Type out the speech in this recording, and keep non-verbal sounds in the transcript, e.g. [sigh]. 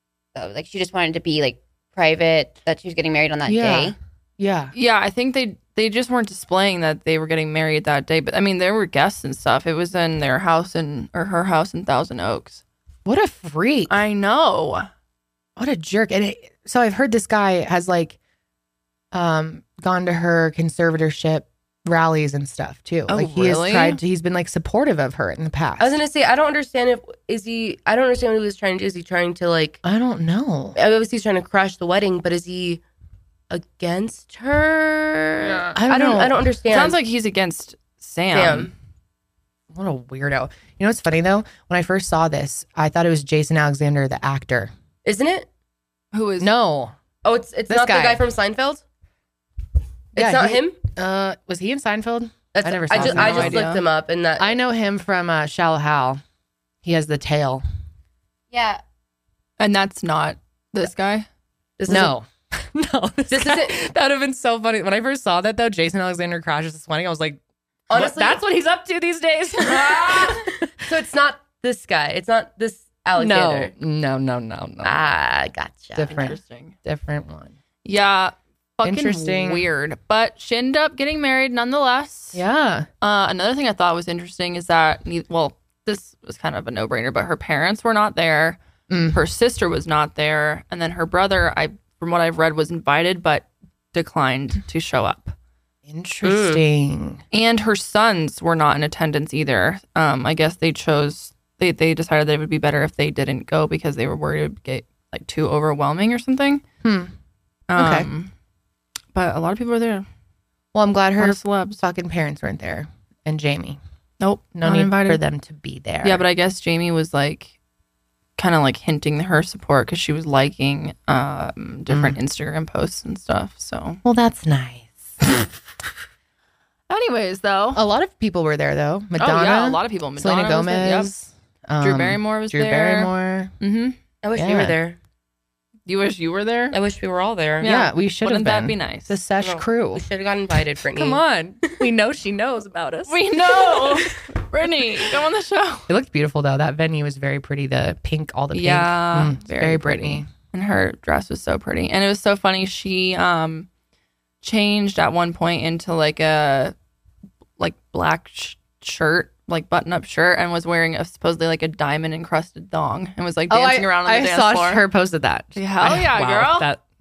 Though, like she just wanted to be like private that she was getting married on that Yeah. day. Yeah. Yeah, I think they they just weren't displaying that they were getting married that day. But I mean, there were guests and stuff. It was in their house and or her house in Thousand Oaks. What a freak. I know. What a jerk. And it, so I've heard this guy has like um gone to her conservatorship rallies and stuff too. Oh, like he really? has tried to, he's been like supportive of her in the past. I was gonna say I don't understand if is he I don't understand what he was trying to do. Is he trying to like I don't know. obviously he's trying to crash the wedding, but is he against her? I don't know. I don't understand. Sounds like he's against Sam. Sam. What a weirdo. You know what's funny though? When I first saw this, I thought it was Jason Alexander, the actor. isn't it? Who is No. Oh, it's it's This not guy. the guy from Seinfeld. It's Yeah, not he- him. Uh was he in Seinfeld? That's, I never I saw just him. I No just idea. looked him up and that I know him from uh Shallow Hal. He has the tail. Yeah. And that's not this guy. this is No. [laughs] no. This, This guy- isn't- that would have been so funny. When I first saw that though, Jason Alexander crashes this wedding, I was like, what- honestly Ah! that's [laughs] what he's up to these days. so it's not this guy. It's not this [laughs] Alexander. [laughs] No, no, no, no, no. Ah, gotcha. different, Interesting. different one. Yeah. Fucking Interesting. Weird. But she ended up getting married nonetheless. Yeah. Uh, another thing I thought was interesting is that, ne- well, this was kind of a no brainer, but her parents were not there. Mm. Her sister was not there. And then her brother, I from what I've read, was invited but declined to show up. Interesting. And her sons were not in attendance either. Um, I guess they chose, they, they decided that it would be better if they didn't go because they were worried it would get like too overwhelming or something. Hmm. Okay. Um, But a lot of people were there. Well, I'm glad A lot her of celebs. fucking parents weren't there, and Jamie. Nope. No not need invited. for them to be there. Yeah, but I guess Jamie was like kind of like hinting her support because she was liking um, different Instagram posts and stuff. So, well, that's nice. anyways, though, A lot of people were there though. Oh, Madonna, oh, yeah, a lot of people. Madonna Selena was there, yep. Gomez, um, Drew Barrymore was Drew there. Barrymore. Mm-hmm. I wish we were Yeah. there. You wish you were there. I wish we were all there. Yeah, Yeah. we should have Wouldn't been. that be nice? [laughs] The Sesh No. crew. We should have got invited, Brittany. on, we know she knows about us. we know, [laughs] Brittany, go on the show. It looked beautiful though. That venue was very pretty. The pink, all the pink. Yeah, Mm, it's very, very Britney. pretty. and her dress was so pretty and it was so funny she um changed at one point into like a like black sh- shirt like button up shirt and was wearing a supposedly like a diamond encrusted thong and was like dancing around on the Oh, I dance saw floor her posted that. Yeah, [laughs] hell yeah, girl. That